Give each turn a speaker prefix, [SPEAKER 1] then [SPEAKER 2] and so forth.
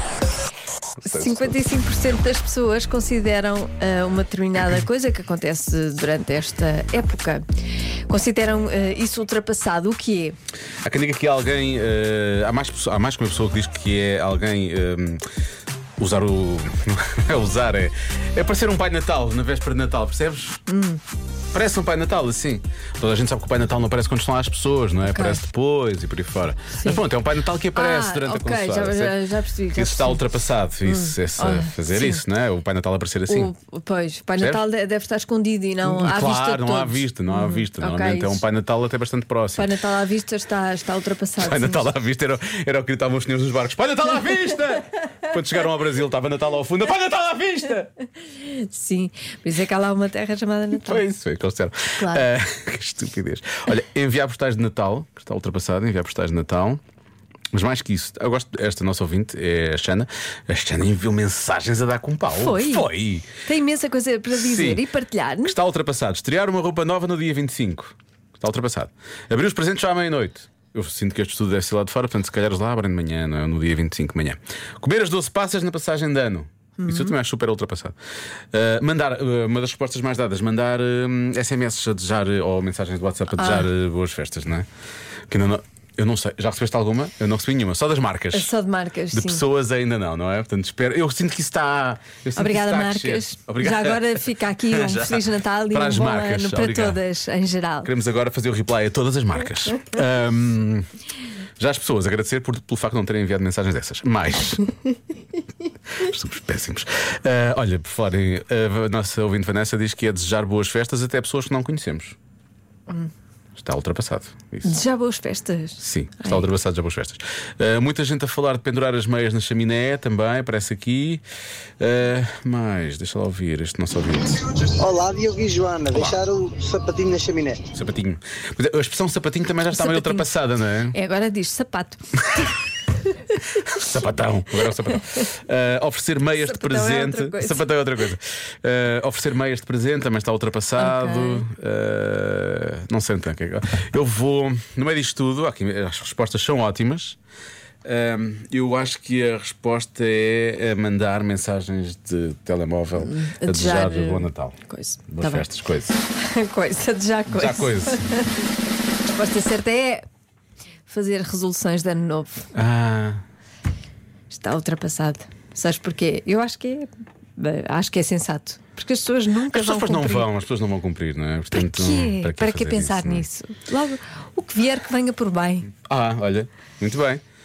[SPEAKER 1] 55% das pessoas consideram ah, uma determinada coisa que acontece durante esta época. Consideram ah, isso ultrapassado, o que é?
[SPEAKER 2] Há quem diga que alguém. eh, há, mais, pesso- há mais que uma pessoa que diz que é alguém. eh, Usar o. Não é usar, é. É parecer um Pai Natal na véspera de Natal, percebes?
[SPEAKER 1] Hum.
[SPEAKER 2] Parece um Pai Natal, assim. Toda a gente sabe que o Pai Natal não aparece quando estão lá as pessoas, não é? Aparece depois e por aí fora. Mas pronto, é um Pai Natal que aparece
[SPEAKER 1] Ah,
[SPEAKER 2] durante
[SPEAKER 1] ok,
[SPEAKER 2] a consoada.
[SPEAKER 1] já- já-
[SPEAKER 2] percebes?
[SPEAKER 1] já percebi, já
[SPEAKER 2] Isso está
[SPEAKER 1] percebi. Hum.
[SPEAKER 2] ultrapassado, isso, essa-
[SPEAKER 1] olha,
[SPEAKER 2] fazer
[SPEAKER 1] sim.
[SPEAKER 2] isso, não é? O Pai Natal aparecer assim.
[SPEAKER 1] O, pois, Pai
[SPEAKER 2] Percebes? Hum,
[SPEAKER 1] Natal de- deve estar escondido e não
[SPEAKER 2] claro,
[SPEAKER 1] à
[SPEAKER 2] não
[SPEAKER 1] vista. de
[SPEAKER 2] há
[SPEAKER 1] todos. Hum, Uhum.
[SPEAKER 2] vista, não há vista.
[SPEAKER 1] ok,
[SPEAKER 2] Normalmente é um
[SPEAKER 1] isso.
[SPEAKER 2] Pai Natal até bastante próximo.
[SPEAKER 1] Pai Natal à vista está, está ultrapassado.
[SPEAKER 2] Pai
[SPEAKER 1] sim.
[SPEAKER 2] Natal tá à vista era, era o que gritavam os senhores dos barcos: Pai Natal à vista! Quando chegaram ao Brasil, estava Natal ao fundo: Pai Natal à vista!
[SPEAKER 1] Sim, por isso é que há lá uma terra chamada Natal.
[SPEAKER 2] Foi isso, foi o que eles disseram.
[SPEAKER 1] Então. Claro.
[SPEAKER 2] Ah, que estupidez. Olha, enviar postais de Natal, que está ultrapassado, enviar postais de Natal. Mas mais que isso, eu gosto esta nossa ouvinte, é a Xana. A Xana enviou mensagens a dar com pau.
[SPEAKER 1] Foi.
[SPEAKER 2] Foi.
[SPEAKER 1] Tem imensa coisa para dizer
[SPEAKER 2] Sim.
[SPEAKER 1] e partilhar.
[SPEAKER 2] Que está ultrapassado. Estrear uma roupa nova no dia 25. Que Está ultrapassado. Abrir os presentes já à meia-noite. Eu sinto que este estudo deve ser lá de fora, portanto, se calhar os lá abrem de manhã, não é? No dia 25 de manhã. Comer as 12 passas na passagem de ano.
[SPEAKER 1] Hum.
[SPEAKER 2] Isso eu também acho super ultrapassado. Ah, mandar, ah, uma das respostas mais dadas, mandar ah, SMS a desejar ah, ou mensagens de WhatsApp a desejar ah, boas festas, não é? Que ainda não- eu não sei, já recebeste alguma? Eu não recebi nenhuma, só das marcas.
[SPEAKER 1] é Só de marcas.
[SPEAKER 2] De
[SPEAKER 1] sim.
[SPEAKER 2] pessoas ainda não, não é? Portanto, espero. Eu sinto que isso está. eu sinto que isso
[SPEAKER 1] Obrigada,
[SPEAKER 2] está a crescer.
[SPEAKER 1] Marcas.
[SPEAKER 2] Obrigado.
[SPEAKER 1] Já agora fica aqui um
[SPEAKER 2] Já.
[SPEAKER 1] Feliz Natal e
[SPEAKER 2] Para
[SPEAKER 1] um
[SPEAKER 2] as
[SPEAKER 1] bom
[SPEAKER 2] marcas,
[SPEAKER 1] ano para
[SPEAKER 2] obrigado.
[SPEAKER 1] todas em geral.
[SPEAKER 2] Queremos agora fazer o reply a todas as marcas. Ahm, já as pessoas agradecer por- pelo facto de não terem enviado mensagens dessas. Mais. Somos péssimos. Ah, olha, por falar em. A nossa ouvinte Vanessa diz que é desejar boas festas até a pessoas que não conhecemos.
[SPEAKER 1] Hum.
[SPEAKER 2] Está ultrapassado. Isso.
[SPEAKER 1] Já boas festas.
[SPEAKER 2] Sim, está
[SPEAKER 1] Hum. Ai.
[SPEAKER 2] ultrapassado já boas festas. Ah, muita gente a falar de pendurar as meias na chaminé também, aparece aqui. Ah, mais, deixa lá ouvir este nosso ouvinte.
[SPEAKER 3] Olá, Diogo e Joana. Deixar o sapatinho na chaminé.
[SPEAKER 2] Sapatinho. Mas A expressão sapatinho também já está meio
[SPEAKER 1] Sapatinho.
[SPEAKER 2] ultrapassada, não é?
[SPEAKER 1] É, agora diz sapato.
[SPEAKER 2] Sapatão, agora é o sapatão. Ah, oferecer meias
[SPEAKER 1] Sapatão é
[SPEAKER 2] de
[SPEAKER 1] outra
[SPEAKER 2] presente.
[SPEAKER 1] coisa.
[SPEAKER 2] sapatão é outra coisa. Ah, oferecer meias de presente também está ultrapassado. Ah, não sei então o que é que- Eu vou, no meio disto tudo, aqui, as respostas são ótimas. Ah, eu acho que a resposta é a mandar mensagens de telemóvel a desejar
[SPEAKER 1] Hum, desejar,
[SPEAKER 2] bom Natal.
[SPEAKER 1] coisa.
[SPEAKER 2] Boas
[SPEAKER 1] Tá bem.
[SPEAKER 2] festas, coisa.
[SPEAKER 1] coisa, de já coisa.
[SPEAKER 2] Já coisa.
[SPEAKER 1] A resposta certa é fazer resoluções de ano novo.
[SPEAKER 2] Ah.
[SPEAKER 1] Está ultrapassado. Sabes porquê? Eu acho que é, bem, acho que é sensato. Porque as pessoas nunca
[SPEAKER 2] As
[SPEAKER 1] vão.
[SPEAKER 2] pessoas depois não
[SPEAKER 1] cumprir.
[SPEAKER 2] vão, as pessoas não vão cumprir, não é?
[SPEAKER 1] Para
[SPEAKER 2] Portanto,
[SPEAKER 1] quê? Para, que
[SPEAKER 2] fazer
[SPEAKER 1] pensar
[SPEAKER 2] isso, não é?
[SPEAKER 1] nisso? Logo, o que vier que venha por bem.
[SPEAKER 2] Ah, olha, muito bem.